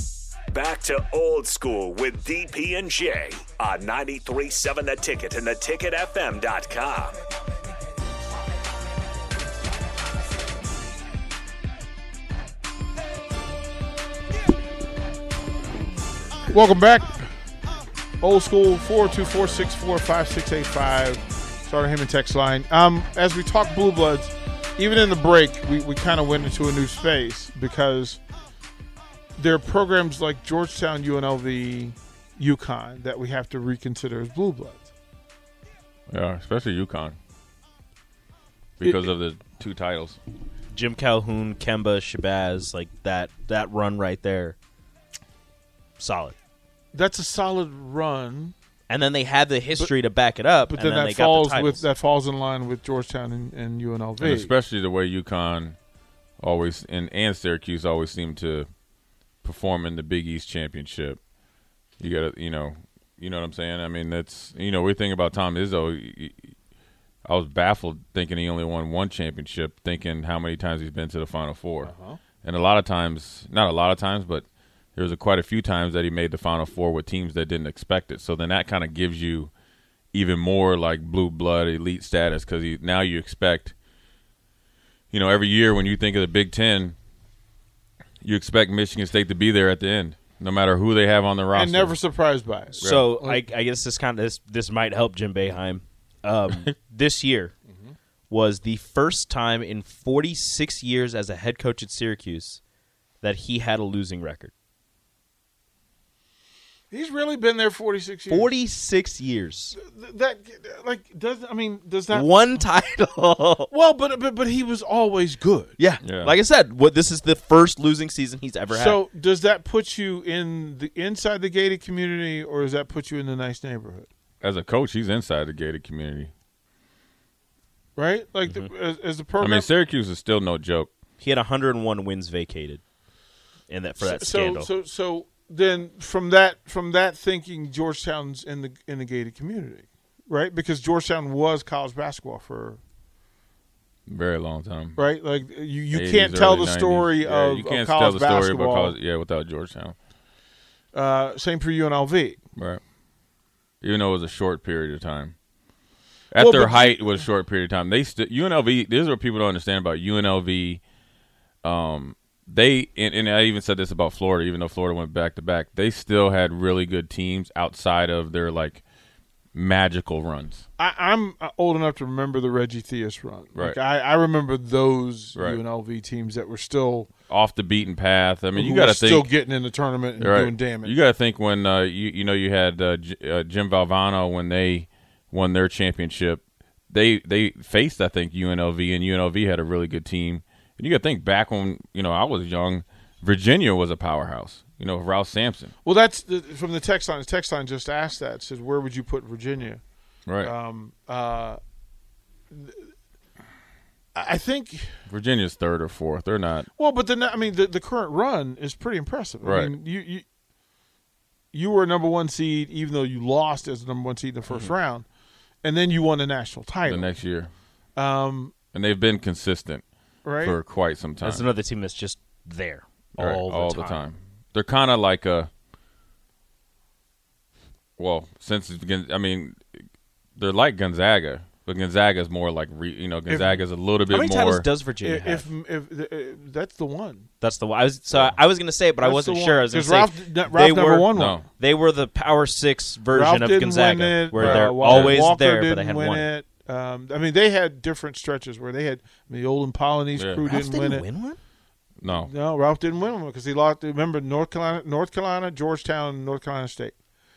Back to old school with DP and J on 93.7 The Ticket and theticketfm.com. Welcome back. Old school 424-645-685. Starter Heyman text line. Um, as we talk Blue Bloods, even in the break, we, we kind of went into a new space because there are programs like Georgetown, UNLV, UConn that we have to reconsider as Blue Bloods. Yeah, especially UConn because of the two titles. Jim Calhoun, Kemba, Shabazz, like that that run right there. Solid. That's a solid run, And then they had the history to back it up, but and then then, that they falls got the with titles. that falls in line with Georgetown and, and UNLV. And especially the way UConn always and, and Syracuse always seem to perform in the Big East championship. You gotta, you know, you know what I'm saying. I mean, that's you know we think about Tom Izzo. y- y- I was baffled thinking he only won one championship, thinking how many times he's been to the Final 4 Uh-huh. and a lot of times, not a lot of times, but there was a, quite a few times that he made the Final Four with teams that didn't expect it. So then that kind of gives you even more like blue blood elite status because now you expect you know, every year when you think of the Big Ten, you expect Michigan State to be there at the end, no matter who they have on the roster. and never surprised by it. So I, I guess this kind of this, this might help Jim Beheim. Um, this year was the first time in 46 years as a head coach at Syracuse that he had a losing record. He's really been there 46 years. 46 years, Th- that like does I mean does that one title. well but but but he was always good. yeah. Yeah. like I said, what this is the first losing season he's ever had. So does that put you in the inside the gated community or does that put you in the nice neighborhood? As a coach, he's inside the gated community. Right? Like the, as, as the Mm-hmm. I program mean, Syracuse is still no joke. he had 101 wins vacated, in that for that so scandal. so so then from that from that thinking Georgetown's in the in the gated community, right? Because Georgetown was college basketball for Very long time. right? Like you, you 80s, can't tell early the 90s. story Yeah, of, you of can't college tell the story basketball. about college, yeah, without Georgetown, uh, same for UNLV. right? Even though it was a short period of time. At Well, their but- height was a short period of time. They st- UNLV. This is what people don't understand about UNLV. Um, they and, and I even said this about Florida. Even though Florida went back to back, they still had really good teams outside of their like magical runs. I, I'm uh, old enough to remember the Reggie Theus run. Like, Right. I, I remember those Right. UNLV teams that were still Off the beaten path. I mean, you who got were to think still getting in the tournament and Right. doing damage. You got to think when uh, you you know you had uh, J- uh, Jim Valvano when they won their championship, they they faced I think UNLV and UNLV had a really good team. And you got to think back when you know I was young, Virginia was a powerhouse. You know Ralph Sampson, well, that's the, from the text line. The text line just asked that. It says, "Where would you put Virginia?" right? Um, uh, th- I think. Virginia's third or fourth. They're not Well, but then I mean, the, the current run is pretty impressive. I Right. mean, you you you were a number one seed, even though you lost as the number one seed in the 1st round, and then you won a national Mm-hmm. the title. next year, um, and they've been consistent right. for quite some time. That's another team that's just there all, Right, the, time. They're kind of like a. Well, since it begins, I mean, they're like Gonzaga But Gonzaga's more like re, you know Gonzaga's a little bit How many more. titles does Virginia If, have? if, if, if that's the one, That's the one. I was so I- I was gonna say, it, but I That's wasn't the one. sure. I was gonna 'Cause say Ralph- that- Ralph they never were won no, one. they were the Power Six version Ralph of didn't Gonzaga, win it, where uh, they're Walker- always Walker there, but didn't they hadn't win won. It. Um, I mean, they had different stretches where they had I mean, the Olden Polonese Yeah. crew Ralph didn't, win it. one. no, No, Ralph didn't win one because he lost. Remember North Carolina, North Carolina, Georgetown, North Carolina State.